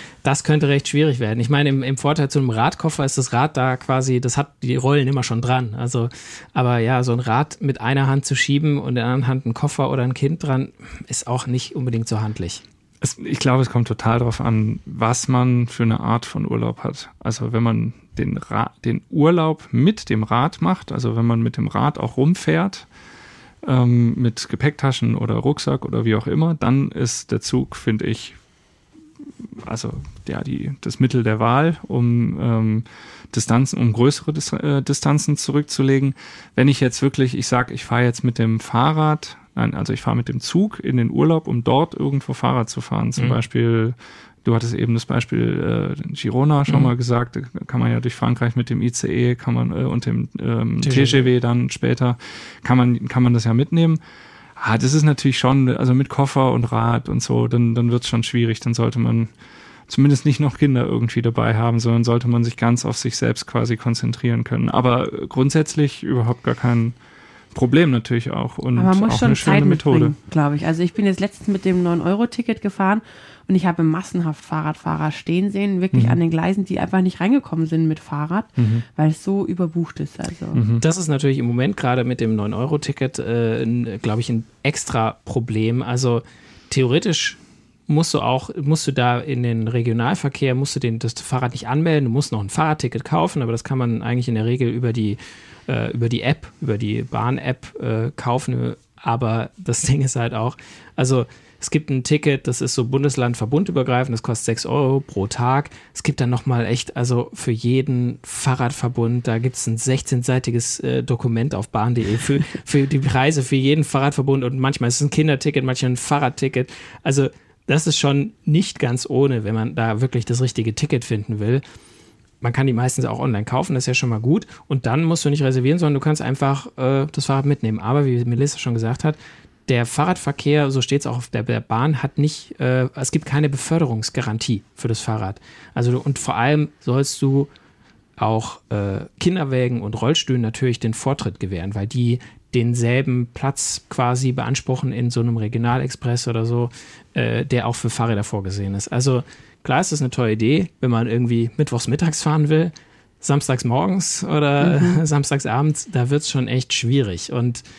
das könnte recht schwierig werden. Ich meine, im, im, Vorteil zu einem Radkoffer ist das Rad da quasi, das hat die Rollen immer schon dran. Also, aber ja, so ein Rad mit einer Hand zu schieben und in der anderen Hand ein Koffer oder ein Kind dran, ist auch nicht unbedingt so handlich es, ich glaube, es kommt total darauf an, was man für eine Art von Urlaub hat. Also wenn man den, Ra den Urlaub mit dem Rad macht, also wenn man mit dem Rad auch rumfährt, ähm, mit Gepäcktaschen oder Rucksack oder wie auch immer, dann ist der Zug, finde ich, also ja, die, das Mittel der Wahl, um ähm, Distanzen, um größere Dis äh, Distanzen zurückzulegen. Wenn ich jetzt wirklich, ich sage, ich fahre jetzt mit dem Fahrrad Nein, also ich fahre mit dem Zug in den Urlaub, um dort irgendwo Fahrrad zu fahren. Zum mhm. Beispiel, du hattest eben das Beispiel äh, Girona schon mhm. mal gesagt, kann man ja durch Frankreich mit dem ICE kann man äh, und dem ähm, TGW dann später kann man kann man das ja mitnehmen. Ah, das ist natürlich schon, also mit Koffer und Rad und so, dann dann wird es schon schwierig. Dann sollte man zumindest nicht noch Kinder irgendwie dabei haben, sondern sollte man sich ganz auf sich selbst quasi konzentrieren können. Aber grundsätzlich überhaupt gar kein Problem natürlich auch und Aber man muss auch schon eine schöne Zeit Methode. Glaube ich. Also ich bin jetzt letztens mit dem 9-Euro-Ticket gefahren und ich habe massenhaft Fahrradfahrer stehen sehen, wirklich mhm. an den Gleisen, die einfach nicht reingekommen sind mit Fahrrad, mhm. weil es so überbucht ist. Also. Mhm. Das ist natürlich im Moment gerade mit dem 9-Euro-Ticket, äh, glaube ich, ein extra Problem. Also theoretisch musst du auch, musst du da in den Regionalverkehr, musst du den, das Fahrrad nicht anmelden, du musst noch ein Fahrradticket kaufen, aber das kann man eigentlich in der Regel über die äh, über die App, über die Bahn-App äh, kaufen. Aber das Ding ist halt auch, also es gibt ein Ticket, das ist so Bundesland-verbundübergreifend, das kostet 6 Euro pro Tag. Es gibt dann nochmal echt, also für jeden Fahrradverbund, da gibt es ein 16-seitiges äh, Dokument auf bahn.de für, für die Preise für jeden Fahrradverbund und manchmal ist es ein Kinderticket, manchmal ein Fahrradticket. Also das ist schon nicht ganz ohne, wenn man da wirklich das richtige Ticket finden will. Man kann die meistens auch online kaufen, das ist ja schon mal gut. Und dann musst du nicht reservieren, sondern du kannst einfach äh, das Fahrrad mitnehmen. Aber wie Melissa schon gesagt hat, der Fahrradverkehr, so steht es auch auf der, Bahn, hat nicht, äh, es gibt keine Beförderungsgarantie für das Fahrrad. Also und vor allem sollst du auch äh, Kinderwägen und Rollstühlen natürlich den Vortritt gewähren, weil die denselben Platz quasi beanspruchen in so einem Regionalexpress oder so, äh, der auch für Fahrräder vorgesehen ist. Also klar ist das eine tolle Idee, wenn man irgendwie mittwochs mittags fahren will, samstags morgens oder mhm. samstags abends, da wird es schon echt schwierig. Und